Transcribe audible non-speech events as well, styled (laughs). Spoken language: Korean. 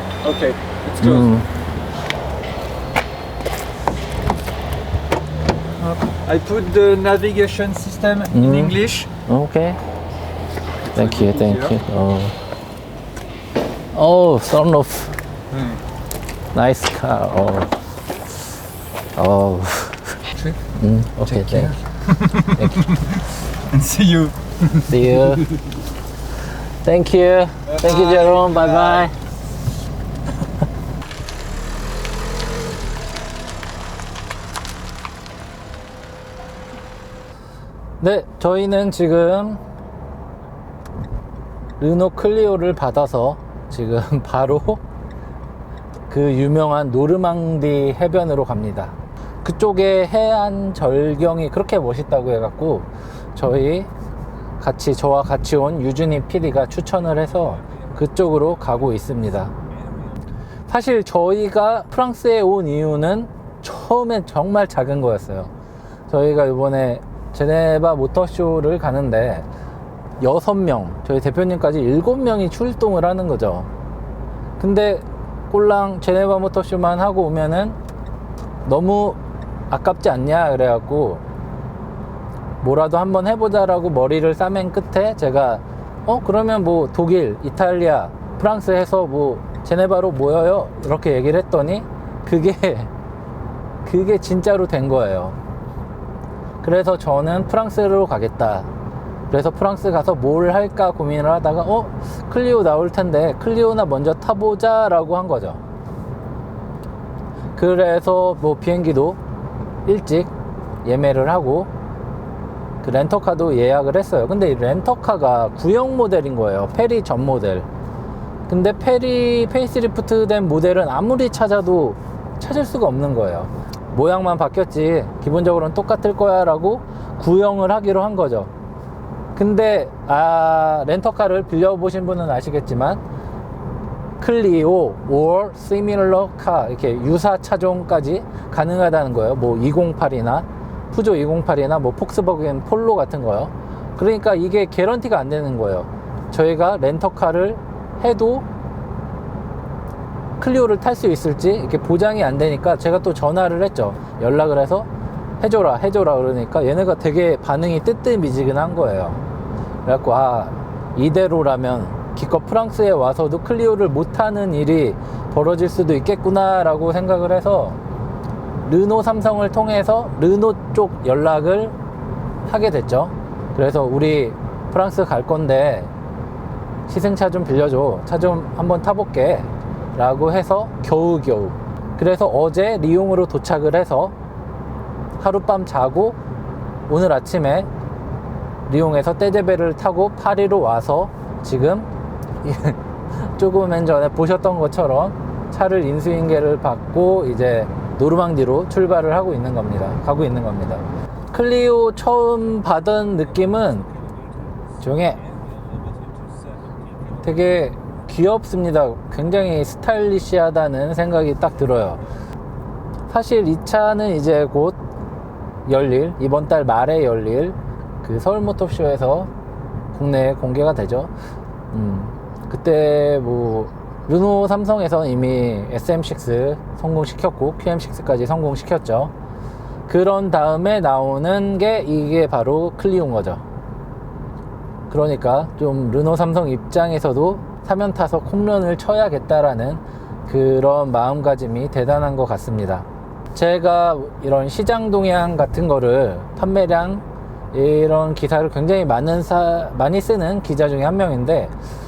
Okay, let's go. 음. I put the navigation system in Mm. English. Okay. Thank you, thank you. Oh. Oh, son of Hmm. nice car. Oh. Oh. Sure. Mm, okay, thank you. (laughs) And see you. See you. (laughs) Thank you. Thank you, Jerome. Bye bye. 네, 저희는 지금 르노 클리오를 받아서 지금 (laughs) 바로 그 유명한 노르망디 해변으로 갑니다. 그쪽에 해안 절경이 그렇게 멋있다고 해갖고 저희 같이 저와 같이 온 유준희 PD가 추천을 해서 그쪽으로 가고 있습니다. 사실 저희가 프랑스에 온 이유는 처음엔 정말 작은 거였어요. 저희가 이번에 제네바 모터쇼를 가는데 여섯 명 저희 대표님까지 일곱 명이 출동을 하는 거죠. 근데 꼴랑 제네바 모터쇼만 하고 오면은 너무 아깝지 않냐 그래갖고 뭐라도 한번 해보자라고 머리를 싸맨 끝에 제가 어 그러면 뭐 독일, 이탈리아, 프랑스 해서 뭐 제네바로 모여요 이렇게 얘기를 했더니 그게 그게 진짜로 된 거예요. 그래서 저는 프랑스로 가겠다. 그래서 프랑스 가서 뭘 할까 고민을 하다가 어 클리오 나올 텐데 클리오나 먼저 타보자라고 한 거죠. 그래서 뭐 비행기도 일찍 예매를 하고 그 렌터카도 예약을 했어요. 근데 이 렌터카가 구형 모델인 거예요. 페리 전 모델. 근데 페리 페이스리프트 된 모델은 아무리 찾아도 찾을 수가 없는 거예요. 모양만 바뀌었지 기본적으로는 똑같을 거야 라고 구형을 하기로 한 거죠. 근데 아 렌터카를 빌려 보신 분은 아시겠지만 클리오 or similar car 이렇게 유사 차종까지 가능하다는 거예요. 뭐 208이나 푸조 208이나 뭐 폭스버겐 폴로 같은 거요. 그러니까 이게 개런티가 안 되는 거예요. 저희가 렌터카를 해도 클리오를 탈 수 있을지 이렇게 보장이 안 되니까 제가 또 전화를 했죠. 연락을 해서 해줘라, 해줘라 그러니까 얘네가 되게 반응이 뜨뜻미지근한 거예요. 그래갖고 아 이대로라면 기껏 프랑스에 와서도 클리오를 못 타는 일이 벌어질 수도 있겠구나라고 생각을 해서 르노 삼성을 통해서 르노 쪽 연락을 하게 됐죠. 그래서 우리 프랑스 갈 건데 시승차 좀 빌려줘. 차 좀 한번 타볼게. 라고 해서 겨우겨우. 그래서 어제 리용으로 도착을 해서 하룻밤 자고 오늘 아침에 리용에서 떼제베를 타고 파리로 와서 지금 (laughs) 조금은 전에 보셨던 것처럼 차를 인수인계를 받고 이제 노르망디로 출발을 하고 있는 겁니다. 가고 있는 겁니다. 클리오 처음 받은 느낌은 조용해. 되게 귀엽습니다. 굉장히 스타일리시하다는 생각이 딱 들어요. 사실 이 차는 이제 곧 열릴, 이번 달 말에 열릴 그 서울 모터쇼에서 국내에 공개가 되죠. 음, 그때 뭐, 르노 삼성에서 이미 SM6 성공시켰고, QM6까지 성공시켰죠. 그런 다음에 나오는 게 이게 바로 클리오인 거죠. 그러니까 좀 르노 삼성 입장에서도 사면 타서 콩런을 쳐야겠다라는 그런 마음가짐이 대단한 것 같습니다. 제가 이런 시장 동향 같은 거를 판매량 이런 기사를 굉장히 많은 사, 많이 쓰는 기자 중에 한 명인데